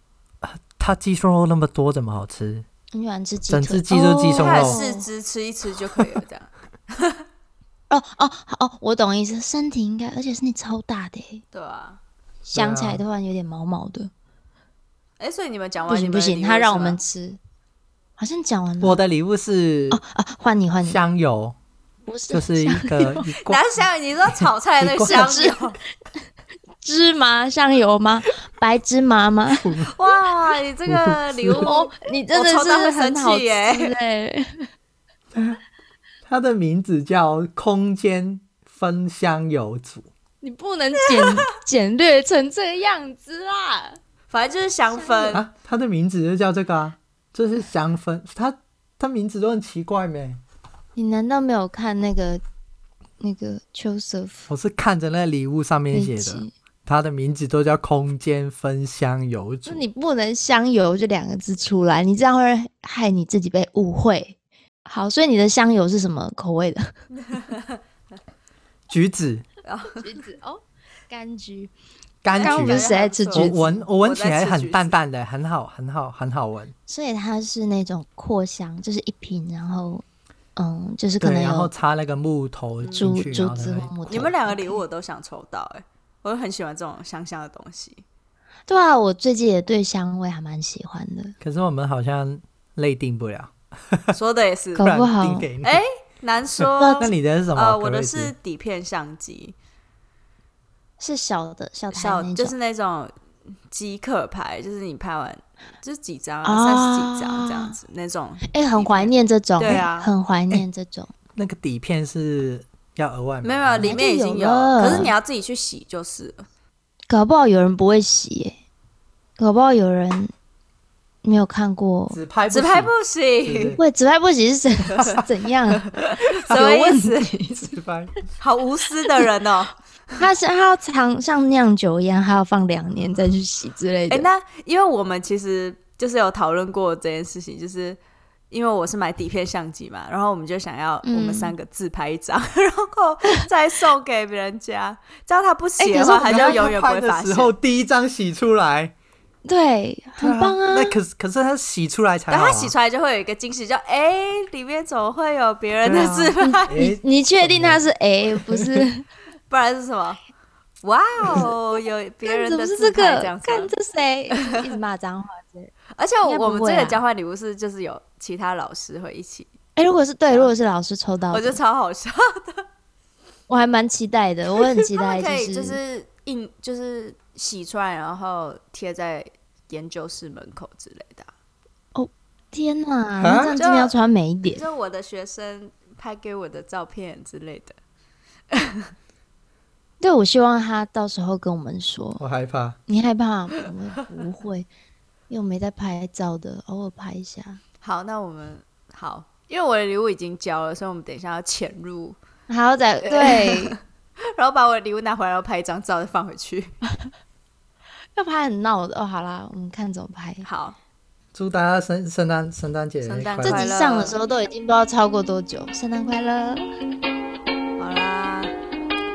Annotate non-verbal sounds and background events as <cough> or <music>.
它鸡胸肉那么多，怎么好吃？你喜欢吃鸡整腿？只鸡都鸡胸哦它的肉哦四肢吃一吃就可以了，这样哦哦哦，我懂意思，身体应该，而且身体超大的、欸，对啊。想起对来啊突然有点毛毛的。哎，所以你们讲不完你行们不的行，礼物他是让我吗们吃，好像讲完我了。的礼物是啊，换你换你，香油，不是就是一个一罐 <laughs> 哪香？你说炒菜 <laughs> 那个一香罐油？芝麻香油吗？白芝麻吗？哇，你这个 <laughs> 礼物哦，你 <laughs> 真我的抽到是会生很好气吃耶哎、它的名字叫空间分香油组。你不能简 <laughs> 简略成这个样子啦。反正就是香氛，啊，它的名字就叫这个啊，就是香氛，它它名字都很奇怪咩。你难道没有看那个那个 Joseph 我是看着那礼物上那面写一的，集？它的名字都叫空间分香油组就。你不能“香油”这两个字出来，你这样会害你自己被误会。好，所以你的香油是什么口味的？ <laughs> 橘子，橘子哦，柑橘。柑刚刚我橘们谁在吃橘我子闻我闻起来我在吃橘很子淡淡的，很好，很好，很好闻。所以它是那种扩香，就是一瓶，然后嗯，就是可啊对，能然后有插那个木头进竹去，然竹后在子那或里木头。你们两个礼物我都想抽到，哎，我很喜欢这种香香的东西。对啊，我最近也对香味还蛮喜欢的，可是我们好像内定不了，说的也 <laughs> 是搞，然不好定给你。哎难说。那你的是什么？呃，可我不可的以知是底片相机，是小的小台小那种，就是那种即刻拍，就是你拍完就是几张啊，三十几张这样子那种。哎、很怀念这种，哎对啊很怀念这种。那个底片是要额外买没有吗没有，里面已经有了，有了可是你要自己去洗就是了。搞不好有人不会洗、耶，搞不好有人没有看过。 <laughs> 只拍只拍不哎行行，喂，只拍不洗是怎 <laughs> 是怎样？啊什么有意问思？题？只拍， <laughs> 好无私的人哦。他是他要藏像酿酒一样，还要放两年再去洗之类哎、的。那因为我们其实就是有讨论过这件事情，就是因为我是买底片相机嘛，然后我们就想要我嗯们三个自拍一张， <laughs> 然后再送给别人家，这样他不洗哎的可是话，我他就永远不拍会的发时现。候第一张洗出来，对，很棒啊！那可是可是它洗出来才但好、啊，他洗出来就会有一个惊喜，叫哎、里面怎么会有别人啊的自拍？哎，你确定他是 A 不是？不然是什么？哇哦，有别看人 <laughs> 怎么的是自这拍个这样？子看吗。这谁？一直 <laughs> 骂脏话之类的。而且应该我们不会这个啊交换礼物是就是有其他老师会一起，哎、如果是对，如果是老师抽到的，啊我我觉得超好笑。我还蛮期待的，我很 <laughs> 期他待们可以就就是印，就是洗出来，然后贴在研究室门口之类的啊。天哪，那这样真的要穿美一点。就我的学生拍给我的照片之类的。对，我希望他到时候跟我们说，我害怕。你害怕？我不会，因为我没在拍照的，偶尔拍一下。好，那我们好，因为我的礼物已经交了，所以我们等一下要潜入，好歹对， <laughs> 然后把我的礼物拿回来，然后拍一张照再放回去。要拍很闹的哦。好啦，我们看怎么拍。好，祝大家圣圣诞圣诞节圣诞快这乐！集上的时候都已经不知道超过多久，圣诞快乐！好啦，